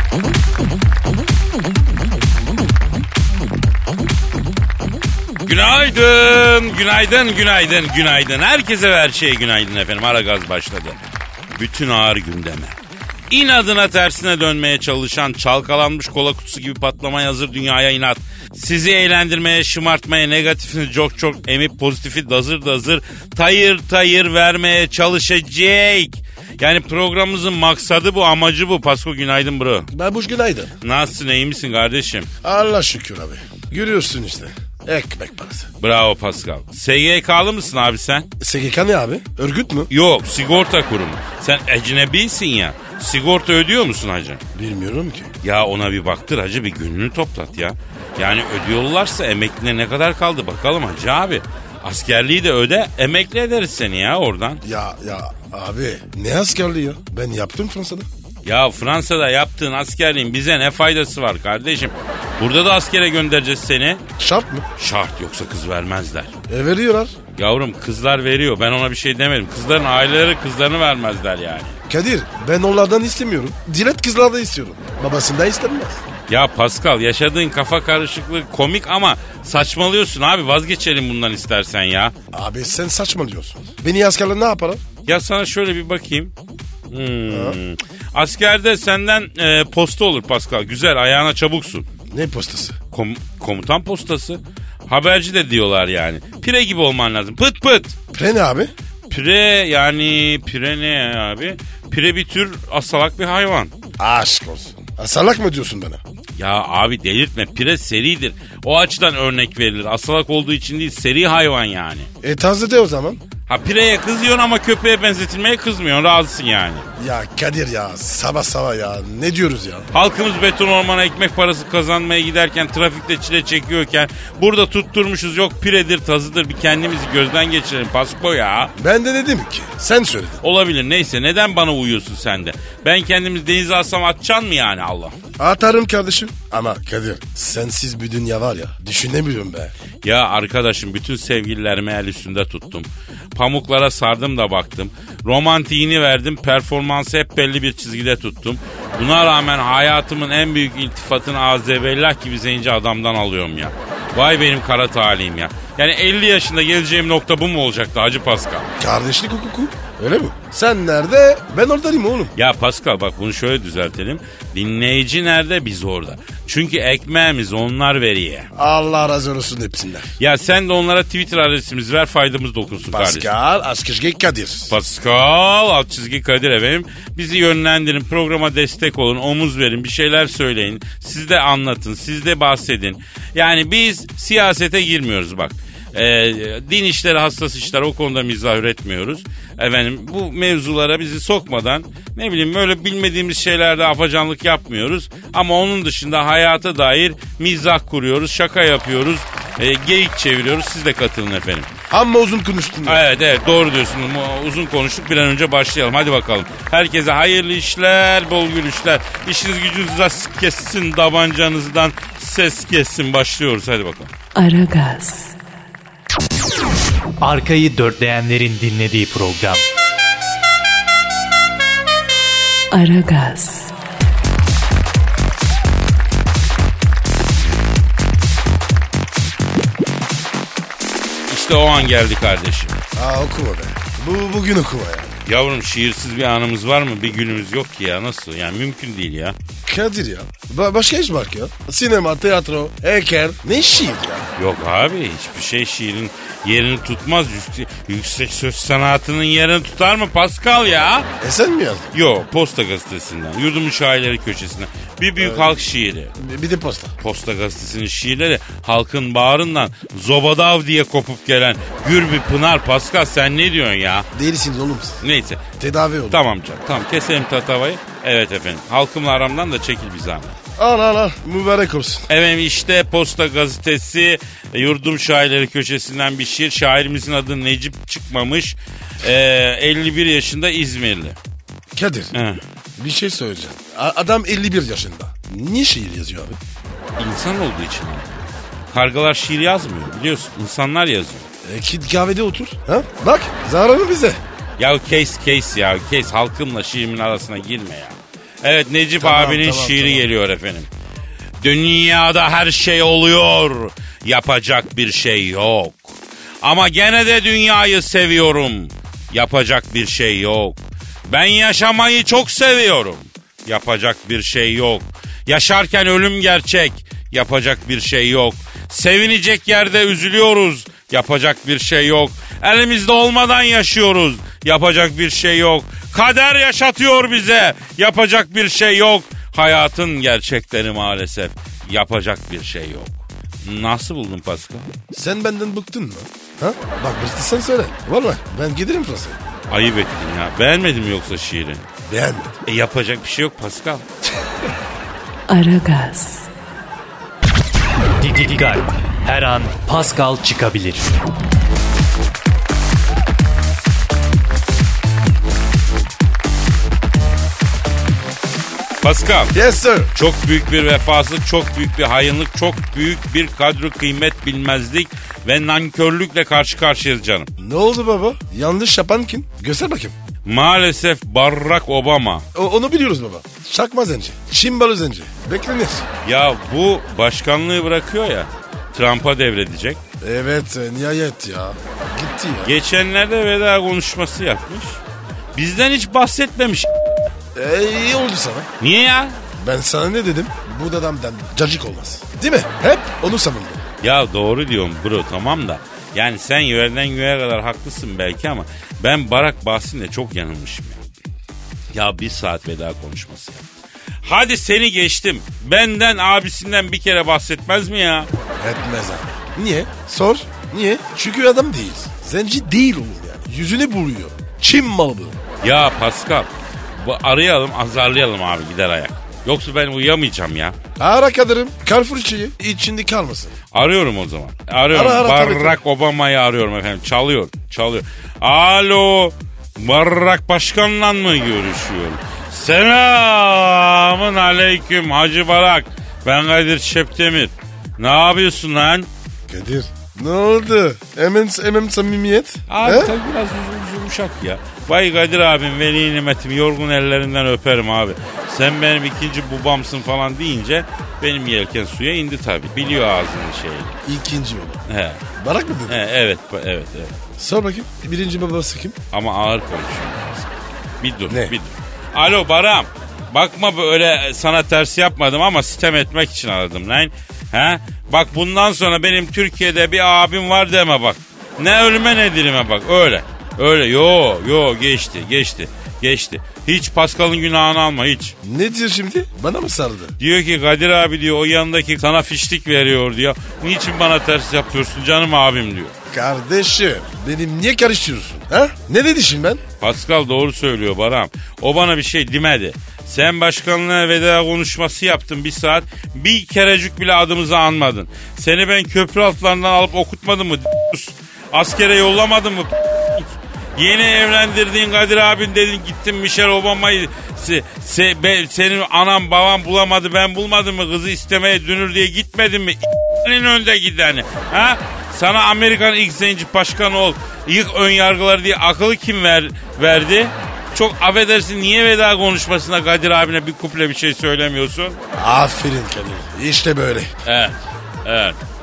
Günaydın, günaydın, günaydın, günaydın. Herkese ve her şeye günaydın efendim. Ara gaz başladı. Bütün ağır gündeme. İnadına tersine dönmeye çalışan çalkalanmış kola kutusu gibi patlamaya hazır dünyaya inat. Sizi eğlendirmeye, şımartmaya, negatifini çok çok emip pozitifi dazır dazır tayır tayır vermeye çalışacak. Yani programımızın maksadı bu, amacı bu. Pasko günaydın bro. Babuş günaydın. Nasılsın, iyi misin kardeşim? Allah şükür abi. Görüyorsun işte. Ekmek parası. Bravo Pascal. SGK'lı mısın abi sen? SGK ne abi? Örgüt mü? Yok sigorta kurumu. Sen ecnebisin ya. Sigorta ödüyor musun hacı? Bilmiyorum ki. Ya ona bir baktır hacı bir gününü toplat ya. Yani ödüyorlarsa emekline ne kadar kaldı bakalım hacı abi. Askerliği de öde emekli ederiz seni ya oradan. Ya ya abi ne askerliği ya? Ben yaptım Fransa'da. Ya Fransa'da yaptığın askerliğin bize ne faydası var kardeşim? Burada da askere göndereceğiz seni. Şart mı? Şart yoksa kız vermezler. E veriyorlar. Yavrum kızlar veriyor ben ona bir şey demedim. Kızların aileleri kızlarını vermezler yani. Kadir ben onlardan istemiyorum. Direkt kızlardan istiyorum. Babasından istenmez. Ya Pascal yaşadığın kafa karışıklığı komik ama saçmalıyorsun abi vazgeçelim bundan istersen ya. Abi sen saçmalıyorsun. Beni askerler ne yapar? Ya sana şöyle bir bakayım. Hmm. Askerde senden e, posta olur Pascal. Güzel ayağına çabuksun. Ne postası? Kom- komutan postası. Haberci de diyorlar yani. Pire gibi olman lazım. Pıt pıt. Pre ne abi? Pire yani pire ne ya abi? Pire bir tür asalak bir hayvan. Aşk olsun. Asalak mı diyorsun bana? Ya abi delirtme pire seridir. O açıdan örnek verilir. Asalak olduğu için değil seri hayvan yani. E tazede o zaman. Ha pireye kızıyorsun ama köpeğe benzetilmeye kızmıyorsun. Razısın yani. Ya Kadir ya sabah sabah ya ne diyoruz ya? Halkımız beton ormana ekmek parası kazanmaya giderken trafikte çile çekiyorken burada tutturmuşuz yok piredir tazıdır bir kendimizi gözden geçirelim Pasko ya. Ben de dedim ki sen söyledin. Olabilir neyse neden bana uyuyorsun sen de? Ben kendimizi denize alsam atacaksın mı yani Allah? Atarım kardeşim. Ama Kadir sensiz bir dünya var ya düşünemiyorum be. Ya arkadaşım bütün sevgililerimi el üstünde tuttum. Pamuklara sardım da baktım. Romantiğini verdim. Performansı hep belli bir çizgide tuttum. Buna rağmen hayatımın en büyük iltifatını Azebellah gibi zenci adamdan alıyorum ya. Vay benim kara talihim ya. Yani 50 yaşında geleceğim nokta bu mu olacaktı Hacı Pascal? Kardeşlik hukuku öyle mi? Sen nerede ben oradayım oğlum. Ya Pascal bak bunu şöyle düzeltelim. Dinleyici nerede biz orada. Çünkü ekmeğimiz onlar veriyor. Allah razı olsun hepsinden. Ya sen de onlara Twitter adresimizi ver faydamız dokunsun kardeşim. Pascal Askışge Kadir. Pascal alt çizgi Kadir efendim. Bizi yönlendirin, programa destek olun, omuz verin, bir şeyler söyleyin. Siz de anlatın, siz de bahsedin. Yani biz siyasete girmiyoruz bak. Ee, din işleri, hassas işler o konuda mizah üretmiyoruz. Efendim bu mevzulara bizi sokmadan ne bileyim böyle bilmediğimiz şeylerde afacanlık yapmıyoruz. Ama onun dışında hayata dair mizah kuruyoruz, şaka yapıyoruz, e, geyik çeviriyoruz. Siz de katılın efendim. Amma uzun konuştun. ya. Evet evet doğru diyorsun. Mu- Uzun konuştuk bir an önce başlayalım. Hadi bakalım. Herkese hayırlı işler, bol gülüşler. İşiniz gücünüz rast kessin, tabancanızdan ses kessin. Başlıyoruz hadi bakalım. Aragaz, Arkayı dörtleyenlerin dinlediği program. Aragaz, İşte o an geldi kardeşim. Aa okuma be. Bu, bugün okuma ya. Yavrum şiirsiz bir anımız var mı? Bir günümüz yok ki ya nasıl? Yani mümkün değil ya. Kadir ya. Ba- başka iş bak ya. Sinema, tiyatro, heykel. Ne şiir ya? Yok abi hiçbir şey şiirin yerini tutmaz. Yüksek, yüksek söz sanatının yerini tutar mı Pascal ya? E sen mi yazdın? Yo Posta Gazetesi'nden, Yurdumun Şairleri Köşesi'nden. Bir büyük halk şiiri. Bir de posta. Posta gazetesinin şiirleri halkın bağrından zobadav diye kopup gelen Gürbü Pınar Pascal sen ne diyorsun ya? Değilsiniz oğlum siz. Neyse Tedavi olun. tamam canım tamam keselim tatavayı. Evet efendim halkımla aramdan da çekil bir zahmet. Al al al. Mübarek olsun. Efendim işte Posta Gazetesi e, Yurdum Şairleri köşesinden bir şiir. Şairimizin adı Necip Çıkmamış. E, 51 yaşında İzmirli. Kadir He. bir şey söyleyeceğim. A- adam 51 yaşında. Niye şiir yazıyor abi? İnsan olduğu için. Kargalar şiir yazmıyor biliyorsun. İnsanlar yazıyor. E, git kahvede otur. Ha? Bak zararı bize. Ya kes kes ya kes halkımla şiirimin arasına girme ya. Evet Necip Tamam, abinin tamam, şiiri tamam. geliyor efendim. Dünyada her şey oluyor. Yapacak bir şey yok. Ama gene de dünyayı seviyorum. Yapacak bir şey yok. Ben yaşamayı çok seviyorum. Yapacak bir şey yok. Yaşarken ölüm gerçek. Yapacak bir şey yok. Sevinecek yerde üzülüyoruz. Yapacak bir şey yok. Elimizde olmadan yaşıyoruz. Yapacak bir şey yok. Kader yaşatıyor bize. Yapacak bir şey yok. Hayatın gerçekleri maalesef yapacak bir şey yok. Nasıl buldun Pascal? Sen benden bıktın mı? Ha? Bak bıktıysan söyle. Vallahi ben giderim Fransa'ya. Ayıp ettin ya. Beğenmedim yoksa şiiri? Beğenmedim. E yapacak bir şey yok Pascal. Aragaz, Didi Gal. Her an Pascal çıkabilir. Pascal Yes sir. çok büyük bir vefasızlık, çok büyük bir hayınlık, çok büyük bir kadro kıymet bilmezlik ve nankörlükle karşı karşıyayız canım. Ne oldu baba? Yanlış yapan kim? Göster bakayım. Maalesef Barack Obama. O- onu biliyoruz baba. Çakma zenci. Çimbalı zenci. Beklenir. Ya bu başkanlığı bırakıyor ya. Trump'a devredecek. Evet e, nihayet ya. Gitti ya. Geçenlerde veda konuşması yapmış. Bizden hiç bahsetmemiş. E, iyi oldu sana. Niye ya? Ben sana ne dedim? Bu adamdan cacık olmaz. Değil mi? Hep onu savundum. Ya doğru diyorum bro tamam da. Yani sen yerden göğe kadar haklısın belki ama ben Barak bahsinde çok yanılmışım ya. Ya bir saat veda konuşması yaptı. Hadi seni geçtim. Benden abisinden bir kere bahsetmez mi ya? Etmez abi. Niye? Sor. Niye? Çünkü adam değil. Zenci değil oğlum yani. Yüzünü buluyor. Çin malı bu. Ya Pascal bu arayalım azarlayalım abi gider ayak. Yoksa ben uyuyamayacağım ya. Ara kadarım. Carrefour içi. İçinde kalmasın. Arıyorum o zaman. Arıyorum. Ara, ara, tabii, Barack Obama'yı arıyorum efendim. Çalıyor. Çalıyor. Alo. Barack Başkan'la mı görüşüyorum? Selamın aleyküm Hacı Barak. Ben Kadir Şeptemir. Ne yapıyorsun lan? Kadir. Ne oldu? Hemen, hemen samimiyet. Abi He? tabii biraz yüzümüz yumuşak ya. Vay Kadir abim veli nimetim yorgun ellerinden öperim abi. Sen benim ikinci babamsın falan deyince benim yelken suya indi tabii. Biliyor ağzının şeyi. İkinci baba. He. Barak mı dedin? He, evet, evet, evet. Sor bakayım. Birinci babası kim? Ama ağır konuşuyor biraz. Bir dur, Ne? bir dur. Alo Baram. Bakma böyle e, sana ters yapmadım ama sitem etmek için aradım lan. He? Bak bundan sonra benim Türkiye'de bir abim var deme bak. Ne ölüme ne dilime bak öyle. Öyle yo yo geçti geçti geçti. Hiç Pascal'ın günahını alma hiç. Ne diyor şimdi? Bana mı sardı? Diyor ki Kadir abi diyor o yanındaki sana fişlik veriyor diyor. Niçin bana ters yapıyorsun canım abim diyor. Kardeşim benim niye karıştırıyorsun? Ha? Ne dedi şimdi ben? Pascal doğru söylüyor Baram. O bana bir şey demedi. Sen başkanlığa veda konuşması yaptın bir saat. Bir kerecik bile adımızı anmadın. Seni ben köprü altlarından alıp okutmadım mı? d***us? Askere yollamadım mı? d***us? Yeni evlendirdiğin Kadir abin dedin gittin Michelle Obama'yı se- se- be- senin anam babam bulamadı ben bulmadım mı kızı istemeye dönür diye gitmedin mi? senin önde gideni. Ha? Sana Amerikan ilk zenci başkanı ol. Yık ön yargıları diye akıllı kim ver, verdi? Çok affedersin niye veda konuşmasında Kadir abine bir kuple bir şey söylemiyorsun? Aferin Kadir. İşte böyle. Evet. Evet.